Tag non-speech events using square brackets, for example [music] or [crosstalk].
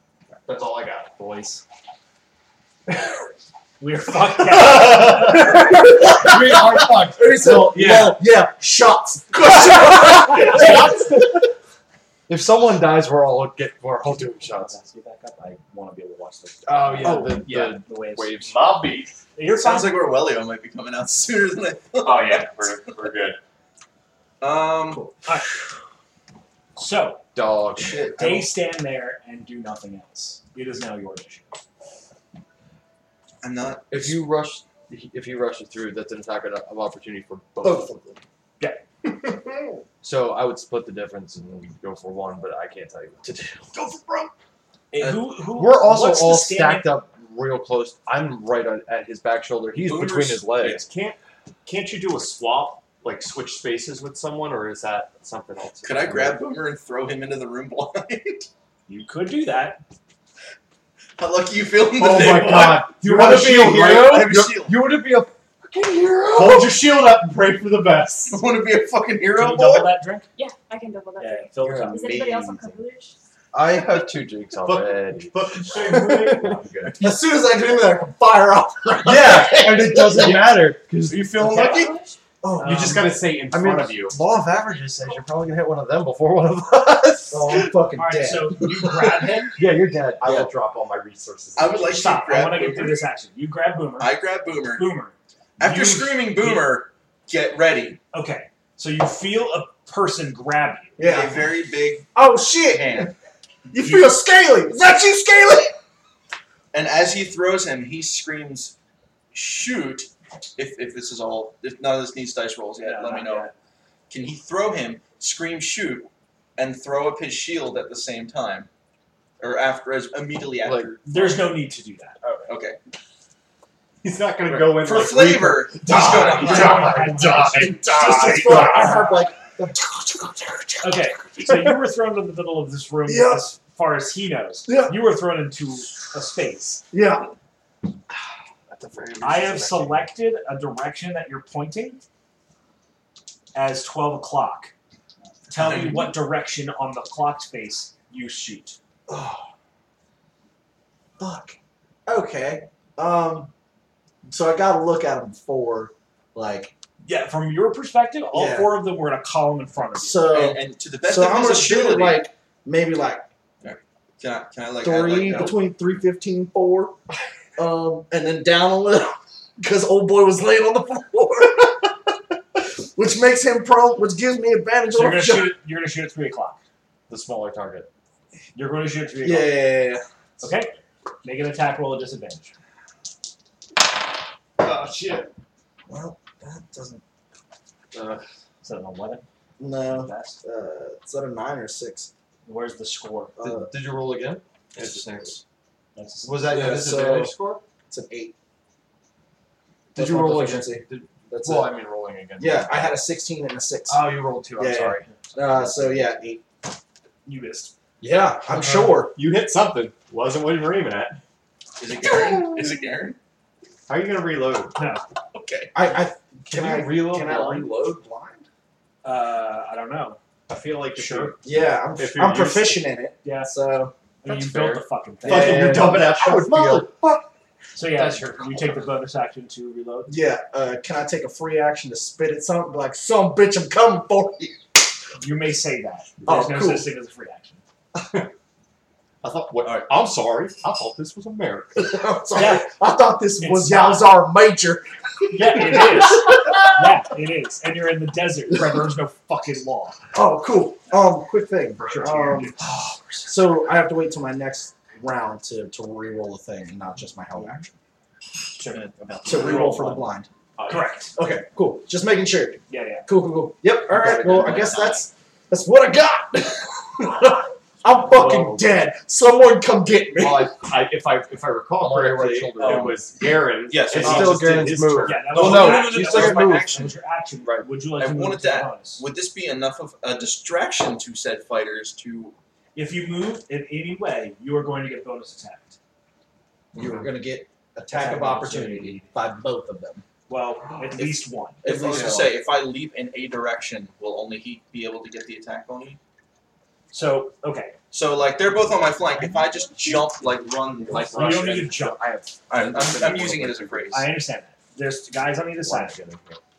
That's all I [laughs] got, boys. We are fucked. [laughs] Now. we are fucked. So, [laughs] yeah. yeah, shots. If someone dies, we're all get we're all doing shots. Let's get back up. I want to be able to watch the. Oh yeah, Oh, the, yeah, the the waves. waves. Mobby. You're fine. Sounds like Orwellio might be coming out [laughs] sooner than I thought. Oh yeah, we're, we're good. Um, so Dog. shit. I they don't- stand there and do nothing else. It is now your mission. I'm not. If you rush, if he rushes through, that's an attack of opportunity for both. of them. So I would split the difference and go for one, but I can't tell you what to do. Go for broke. Eh, Uh, who, who, We're also what's the all standing- stacked up real close. I'm right on, at his back shoulder. He's Boomer's- between his legs. Can't can't you do a swap, like switch spaces with someone, or is that something else? Could I grab Boomer and throw him into the room blind? [laughs] You could do that. How lucky you feeling today, Oh my boy? [laughs] god! You You're want on to a be a shield, hero? right? I have a You- shield. You want to be a fucking hero? Hold your shield up and pray for the [laughs] best. I want to be a fucking hero, Can you double boy. that drink? Yeah, I can double that. Yeah, fill the You're cup. Is anybody else on amazing. coverage? I have two drinks already. I'm good. As soon as I get in there, I can fire off. yeah, [laughs] and [laughs] it doesn't matter because Are you feeling Okay. lucky? Coverage? Oh, You just Um, gotta say in I mean- front of you. law of averages says you're probably gonna hit one of them before one of us. oh, I'm fucking All right, dead. so you grab him. [laughs] Yeah, you're dead. I Yeah. will drop all my resources. I would like Stop. to I grab want to get Boomer. through this action. You grab Boomer. I grab Boomer. Boomer. After You- screaming Boomer, get ready. Okay. So you feel a person grab you. A yeah. very big Oh shit! hand. You feel scaly? Is that you, scaly? And as he throws him, he screams, shoot. If, if this is all, if none of this needs dice rolls yet, No, let me not know. yet. Can he throw him, scream shoot, and throw up his shield at the same time? Or after, as immediately after. Like, There's no need to do that. okay. He's not gonna go in For like, flavor, he's Die, Ah, going to. die, die, die, Just for- I die. heard like. Okay. So you were thrown in the middle of this room Yeah. as far as he knows. Yeah. You were thrown into a space. Yeah. I have selected a direction that you're pointing as 12 o'clock. Tell me what direction on the clock space you shoot. Oh. Fuck. Okay. Um. So I gotta look at them for like. Yeah, from your perspective, all Yeah. four of them were in a column in front of you. So And, and to the best so of I'm his gonna shoot it ability, like maybe like can, I, can I like add, three like, a- between three fifteen four, um, and then down a little [laughs] because old boy was laying on the floor, [laughs] which makes him prone, which gives me advantage So you're on gonna shot. shoot. It, you're gonna shoot at three o'clock. the smaller target. You're going to shoot at three Yeah, o'clock. yeah, yeah, Okay. Make an attack roll at disadvantage. Oh shit. Well, that doesn't. uh, Is that an eleven? No, Best. uh, is that a nine or a six? Where's the score? Uh, did, did you roll again? It's a six. That's Was that Yeah, your disadvantage score? it's an eight. Did That's you my roll again? proficiency. Did- That's well, it. I mean, rolling again. yeah, I had a sixteen and a six. Uh, Oh, you rolled two. I'm Yeah, sorry. Uh, so yeah, eight. you missed. Yeah, I'm Uh-huh. sure. You hit something. Wasn't what you were aiming at. Is it Garen? Is it Garen? How are you gonna reload? Okay. I, I can, Can I you reload? Can I blind? reload blind? Uh, I don't know. I feel like if Sure. you- Yeah, I'm, If you're I'm used to- proficient in it. Yeah. So I mean, That's you fair. built the fucking thing. Fucking, Yeah. you're dumping out shot. So yeah, That's your you take the bonus action to reload. yeah, uh, can I take a free action to spit at something like some bitch? I'm coming for you. [laughs] You may say that. Oh, There's no cool. such thing as a free action. I thought. What, I'm sorry. I thought this was America. I'm sorry. Yeah. I thought this It's was not- Yalzar Major. Yeah, it is. yeah, it is. And you're in the desert where there's no fucking law. Oh, cool. Um, quick thing. For sure. Um, so I have to wait till my next round to to reroll a thing and not just my held action. To reroll for the blind. Correct. Okay, cool. Just making sure. Yeah, yeah. Cool, cool, cool. Yep. All right. Well, I guess that's that's what I got. [laughs] I'm fucking Whoa. dead. Someone come [laughs] get me. Well, I, I, if I if I recall I'm on your right correctly, shoulder. it Um, was Garen. yes, and it's he still just did Garen's his move. turn. Yeah, that No, was no, your no, action. That no, no, no, was no, no, my no. action. That was your action. Right. Would you like I to move wanted to the to- bonus? Would this be enough of a distraction to said fighters to? If you move in any way, you are going to get bonus attacked. You are gonna get attack of opportunity by both of them. Well, at least one. If I was to least say, if I leap in a direction, will only he be able to get the attack on me? So, okay. So like they're both on my flank. If I just jump, like run, like you rush, don't need to and, jump. I have. I'm, I'm, I'm using it as a phrase. I understand that. There's guys on either side.